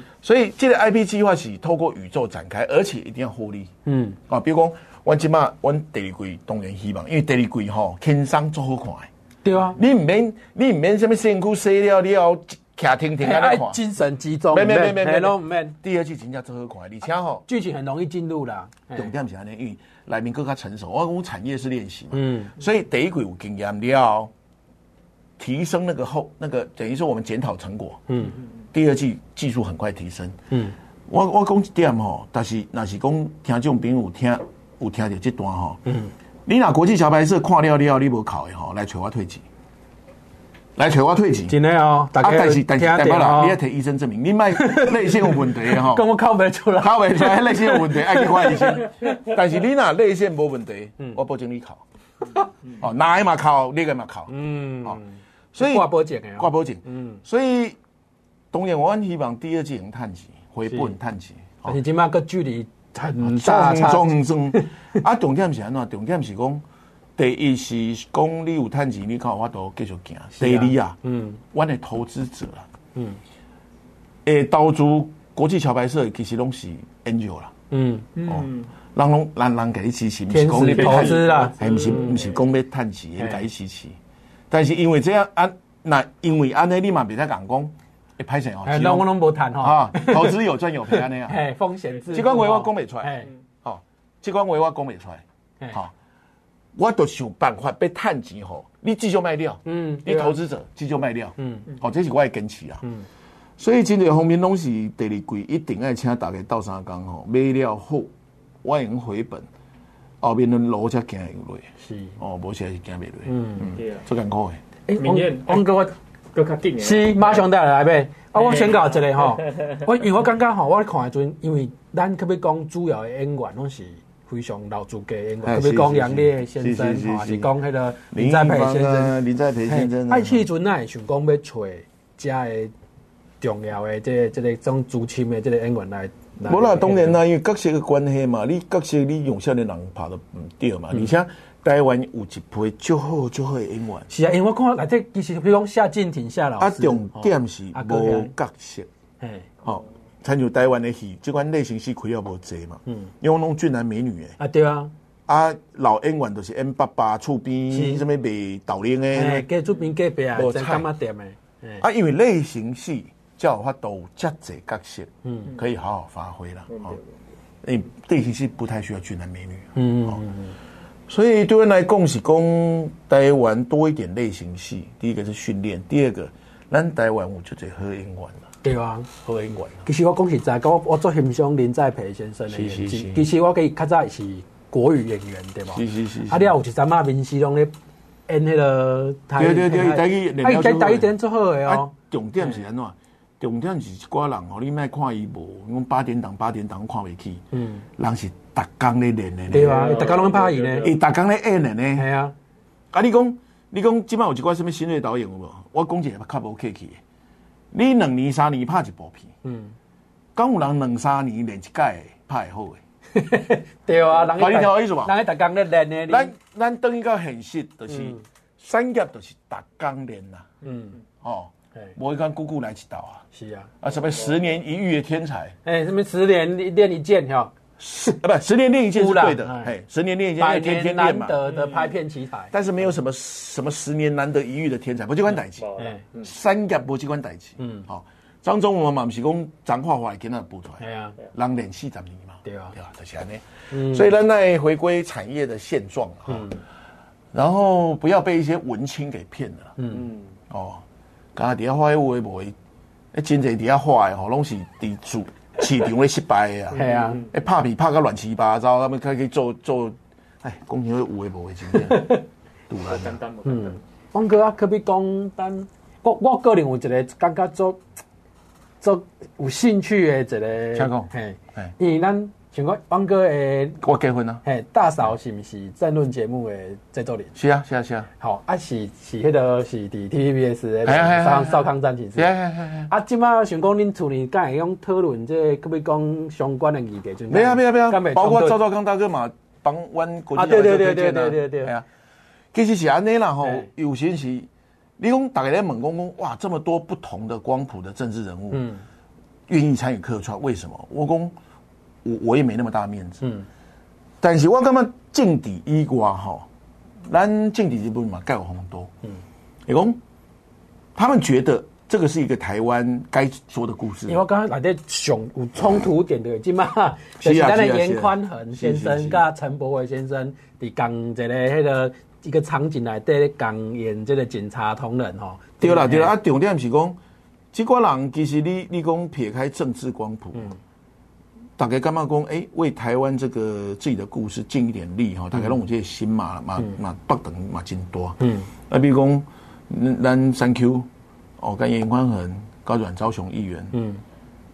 所以这个 IP 计划是透过宇宙展开，而且一定要获利。嗯，啊，比如讲，阮即马阮第二季当然希望，因为第二季吼轻松做好看的。对啊。你毋免，你毋免什么身躯洗了了，徛停停安尼哎，看。精神集中，没没没没没嘿拢毋免，第二季真正做好看的，而且吼。剧情很容易进入啦。嘿重点是安尼，因为内面更加成熟。我讲产业是练习嘛，嗯，所以第一季有经验了，提升那个后那个等于说我们检讨成果，嗯，第二季技术很快提升，嗯，我我讲一点吼，但是若是讲听众朋友有听有听到这段吼，嗯，你若国际桥牌社看了了，你无考的吼，来找我退钱，来找我退钱。真的哦，大啊！家但是有但是，听到代表啦，哦你要摕哦医生证 明，你卖内心有问题的 吼。跟我靠不出来。考袂出来，内线有问题，爱去看医生。 嗯但是你若内线无问题，我保证你考。哦，哪个嘛考，那个嘛考。嗯，哦，所以挂保险的哦，挂保证。嗯，所以当然，我很希望第二季能趁钱，回本趁钱。哦但是今麦个距离很大中差。中中， 啊，重点是安怎？重点是讲，第一是讲你有趁钱，你才有法度继续行。第二啊，嗯，阮的投资者啊，嗯，诶，投资国际桥牌社其实拢是 angel 啦，嗯，嗯，人拢人人给你支持，不天是讲你使哎要投趁资啦，还不是不是讲要趁钱，给你支持。但是因为这样啊，那因为安尼你嘛别再讲讲，会拍谁哦？哎，那我拢无谈吼，啊，投资有赚有赔 安尼啊。哎，风险自这款话我讲，袂出来，哎，吼，哦这款话我讲袂出嘿来，吼，我都想办法要趁钱吼，你至少卖掉，嗯，你投资者至少卖掉，嗯嗯，哦，这是我的坚持啊。嗯，所以真侪方面拢是第二季一定要请大家斗相共吼，买了好，我会用回本，后面的路才行会落，是，哦，无些是行袂落，嗯，对啊，做艰苦的。哎明年王王哥我。搁较紧的。是，马上带来 呗。啊，我先搞一个 吼，我因为我感觉吼，我看的阵，因为咱特别讲主要的演员拢是非常老资格的演员，哎特别讲杨烈是先生是是吼，还是是讲迄个林林在在培培先先生。生，林在培先生啊，哎，迄阵咱会想讲要找遮个重要的这个这个种资深的这个演员来。来无啦，当然。啦，因为角色的关系嘛，你角色你用少年人拍得毋对啊嗯嘛，而且台湾有一批足好足好的演员，是啊，因为我看内底其实，比如讲夏静婷、夏老师。啊，重点是啊哥无角色，嘿，吼，参像哦台湾的戏，即款类型戏开了无济嘛，嗯因为拢俊男美女诶，啊对啊，啊，老演员都是演爸爸厝是边什物卖豆奶哎，诶，隔厝边隔壁啊，无在菜干嘛店的？哎啊，因为类型戏才有法度有遮济角色，嗯，可以好好发挥啦，吼，因为类型戏不太需要俊男美女，嗯哦所以对我来讲是讲台湾多一点类型戏，第一个是训练，第二个咱台湾有就得喝演员啦，对啊。喝演员啦。其实我讲实在，我我做欣赏林在培先生的演是是技。是其实我计较早是国语演员对吧？是是是是啊，你有一阵仔面试拢咧演迄个台对对对台台语演得啊，伊了台就好台语演做好诶啊哦。，重点是安怎？重点是一寡人吼，哦你莫看伊无，讲八点档八点档看袂起，嗯，人是逐工咧练的对呢，啊，对啊大家拢拍伊呢。伊逐工咧演的呢系。啊， 啊，你讲你讲，即摆有一寡什物新锐导演有无？我讲一个较无客气的，你两年三年拍一部片，嗯，敢有人两三年练一届拍会好诶？对啊，人好你听我意思吧人咧逐工咧练呢。咱你咱等于到现实，就是产业就是逐工练啦，嗯，哦嘿，无一讲久久来一道啊，是啊。啊，什么十年一遇的天才，哎，什么十年练一件吼，啊，不，十年练一件是有啦对的哎，嘿，十年练一件，百要天年天练难嘛，得的拍片奇才。但是没有什么什么十年难得一遇的天才，不这款代志，无啦哎产业无这款代志，嗯，好，张忠谋嘛，不是讲脏话话囡仔补出系来，啊，人练四十年嘛，对啊哎对啊，就是安尼，所以咱来回归产业的现状哈，然后不要被一些文青给骗了啦，嗯，哦，刚刚底下画的有的无的，诶，真侪底下画的吼，拢是伫市市场咧失败 的啊。系啊，诶，拍片拍到乱七八糟，他们开始做做，哎，讲起有的无的真 正，突无然简单，无简单。王哥啊，可比讲，咱我我个人有一个感觉足足有兴趣的一个，请讲嘿嘿，因为咱想讲王哥的哎我结婚啊，嘿大嫂是毋是政论节目的制作人？是啊是啊是啊，好啊，是是迄个是伫 TVBS 的哎哎哎少哎少康战情是室。啊是啊是啊。啊，即摆想讲恁厝里敢会用讨论这可比讲相关的议题？就没有啊没有没有敢不，会包括冲赵突赵刚大哥嘛，帮阮国啊际对对老师对推荐对啊对对对哎呀，其实是安尼啦吼哎，有些是，你讲大家在问讲讲，哇，这么多不同的光谱的政治人物，嗯愿意参与客串，为什么？我讲我我也没那么大面子，嗯但是我感觉政治以外吼，咱政治这部分嘛，盖有很多，嗯，也讲他们觉得这个是一个台湾该说的故事，因为我感觉内底上有冲突点的，即嘛，啊就是咱的严宽恒先生甲陈柏伟先生伫共一个迄个一个场景内底共演这个警察同仁吼。对啦，对啦，啊，重点是讲，即个人其实你你讲撇开政治光嗯谱，大家感觉讲，诶，为台湾这个自己的故事尽一点力嗯吼，大家拢有这个心嘛嘛嘛北等嘛真多，嗯，啊，比如讲嗯咱三 Q 哦，跟严宽恒、高阮昭雄议员，嗯，